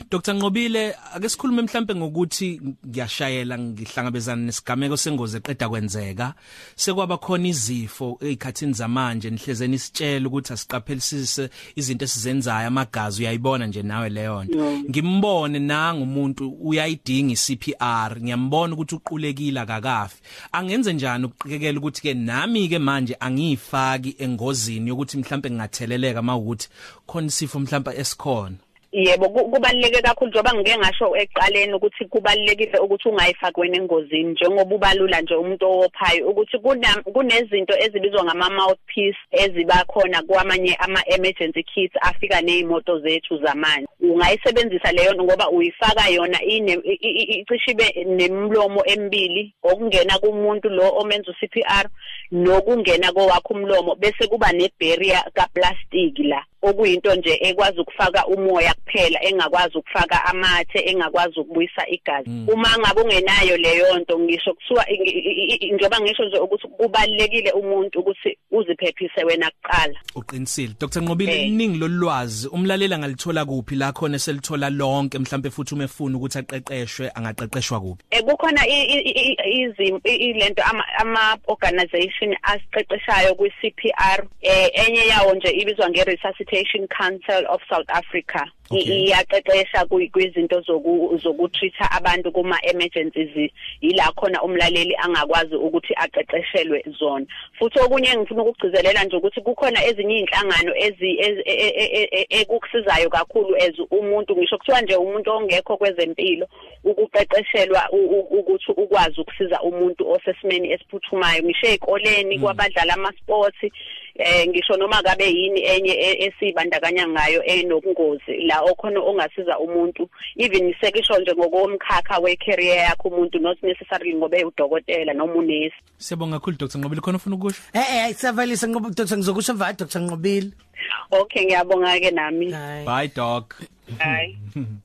Dr Nqobile ake sikhulume mhlambe ngokuthi ngiyashayela ngihlangabezana nesigameko sengozi eqeda kwenzeka. Sekwaba khona izifo ezikhathini zamanje nihlezeni isitshela ukuthi asiqaphelisise izinto esizenzayo amagazi uyayibona nje nawe leyo nto ngimbone nanga umuntu uyayidinga iCPR ngiyambona ukuthi uqulekile akakafi. Angenze njani ukuqikekela ukuthi ke nami ke manje angiyifaki engozini yokuthi mhlambe ngingatheleleka mawukuthi khona isifo mhlamba esikhona? Yebo ku- kubaluleke kakhulu njengoba ngike ngasho ekuqaleni ukuthi kubalulekile ukuthi ungayifaki wena engozini njengoba ubalula nje umuntu owophayo ukuthi kuna- kunezinto ezibizwa ngama mouthpiece eziba khona kwamanye ama emergency kits afika nezimoto zethu zamanje. Ungayisebenzisa leyo nto ngoba uyifaka yona ine i- i- i- icishe ibe nemlomo emibili okungena kumuntu lo omenza uCPR nokungena kowakho umlomo bese kuba nebarrier kaplastic la. Okuyinto nje ekwazi ukufaka umoya kuphela engakwazi ukufaka amathe engakwazi ukubuyisa igazi. Uma ngabe ungenayo leyo nto ngisho kuthiwa i- i- i- njengoba ngisho nje ukuthi kubalekile umuntu ukuthi uziphephise wena kuqala. Uqinisile. Dr Nqobile Eh. iningi lolwazi umlalela ngalithola kuphi la khona selithola lonke mhlambe futhi uma efuna ukuthi aqeqeshwe angaqeqeshwa kuphi? Eh kukhona i- i- i- izim i- ilento ama ama organization asiqeqeshayo kwi CPR eh enye yawo nje ibizwa nge Resuscitation Council of South Africa. Iyaqeqesha kwi- kwizinto zoku zokutreata abantu kuma emergencies ila khona umlaleli angakwazi ukuthi aqeqeshelwe zona. Futhi okunye ngifuna ukugcizelela nje ukuthi kukhona ezinye inhlangano ezi ezi- e- e- e- kakhulu as umuntu ngisho kuthiwa nje umuntu ongekho kwezempilo ukuqeqeshelwa u- u- ukuthi ukwazi ukusiza umuntu osesimeni esiphuthumayo. Ngisho ezikoleni kwabadlala ama sports eh ngisho noma kabe yini enye e- esibandakanya ngayo enobungozi la okhona ongasiza umuntu. Even sekisho nje ngokomkhakha we career yakho umuntu not necessarily ngobe udokotela noma unesi. Siyabonga kakhulu Dr Nqobile. Khona ufuna ukusho? Eh eh siyavalisa ngoba Dr ngizokusho mva Dr Nqobile. Okay ngiyabonga ke nami. Hayi Bye doc hayi